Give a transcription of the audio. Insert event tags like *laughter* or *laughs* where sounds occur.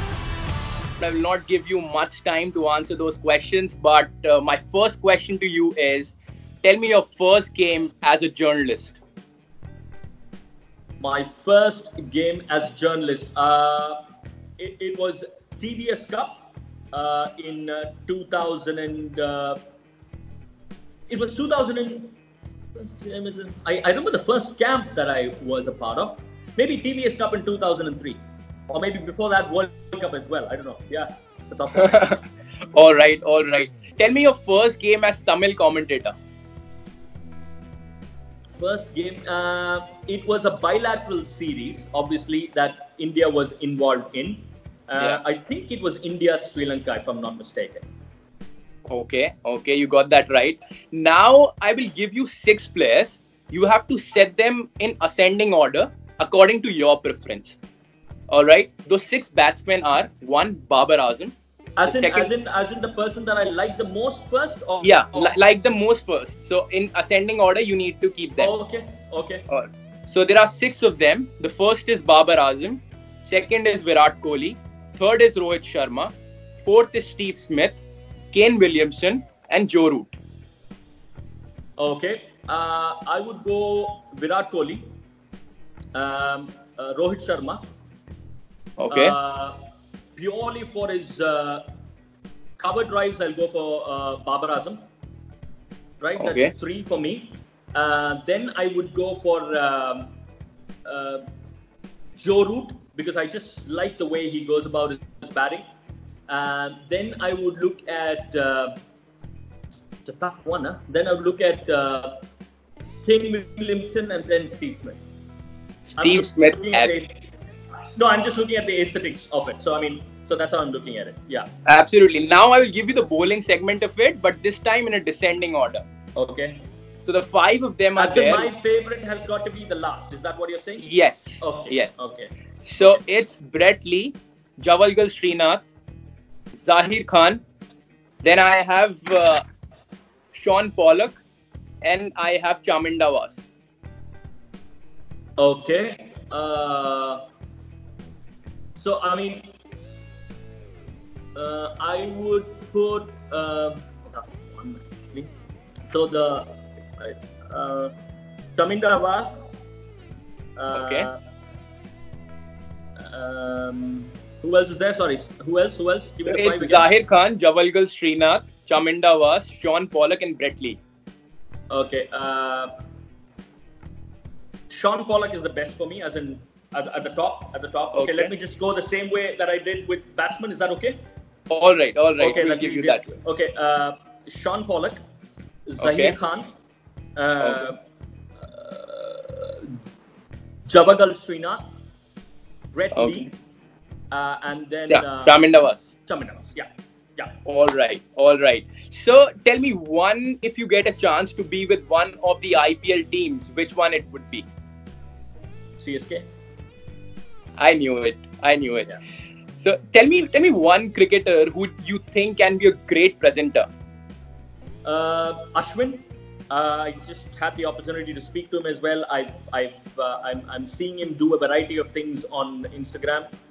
I will not give you much time to answer those questions, but uh, my first question to you is tell me your first game as a journalist. My first game as a journalist, uh, it, it, was TVS Cup uh, in uh, 2000 and uh, it was 2000 and I, I remember the first camp that I was a part of. Maybe TVS Cup in 2003 or maybe before that World Cup as well. I don't know. Yeah, *laughs* all right, all right. Tell me your first game as Tamil commentator. First game, uh, it was a bilateral series, obviously, that India was involved in. Uh, yeah. I think it was India Sri Lanka, if I'm not mistaken. Okay, okay, you got that right. Now I will give you six players. You have to set them in ascending order according to your preference. All right. Those six batsmen are one Babar Azam. As in, second, as in, as in the person that I like the most first. Or, yeah, or... Li- like the most first. So in ascending order, you need to keep them. Oh, okay. Okay. Right. So there are six of them. The first is Babar Azam. Second is Virat Kohli. Third is Rohit Sharma. Fourth is Steve Smith, Kane Williamson, and Joe Root. Okay. Uh, I would go Virat Kohli, um, uh, Rohit Sharma, Okay. Uh, purely for his uh, cover drives, I'll go for uh, Babar Azam. Right, okay. that's three for me. Uh, then I would go for um, uh, Joe Root because I just like the way he goes about his batting. Then I would look at uh, it's a tough one. Huh? Then I would look at uh, Kane Williamson and then Steve Smith. Steve Smith at no, I'm just looking at the aesthetics of it. So I mean, so that's how I'm looking at it. Yeah. Absolutely. Now I will give you the bowling segment of it, but this time in a descending order. Okay. So the five of them are As there. My favorite has got to be the last. Is that what you're saying? Yes. Okay. Yes. Okay. So okay. it's Brett Lee, Jawagal Srinath, Zahir Khan. Then I have uh, Shaun Pollock, and I have Chaminda Vaas. Okay. Uh, so I mean, uh, I would put uh, so the uh, Chaminda Vaas. Uh, okay. Um, who else is there? Sorry, who else? Who else? Give it's Zahir Khan, Jawagal Srinath, Chaminda Vaas, Shaun Pollock, and Brett Lee. Okay. Uh, Shaun Pollock is the best for me, as in at, at the top. At the top. Okay, okay, let me just go the same way that I did with batsman. Is that okay? All right, all right. Okay, we'll give you that. Way. Okay, uh, Shaun Pollock, Zahir okay. Khan, uh, okay. uh, Jawagal Srinath, Brett okay. Lee, uh, and then yeah, uh, Chaminda Vaas. Chaminda Vaas, yeah. Yeah. All right, all right. So tell me one, if you get a chance to be with one of the IPL teams, which one it would be? CSK. I knew it. I knew it. Yeah. So tell me, tell me one cricketer who you think can be a great presenter. Uh, Ashwin. Uh, I just had the opportunity to speak to him as well. I've, I've, uh, I'm, I'm seeing him do a variety of things on Instagram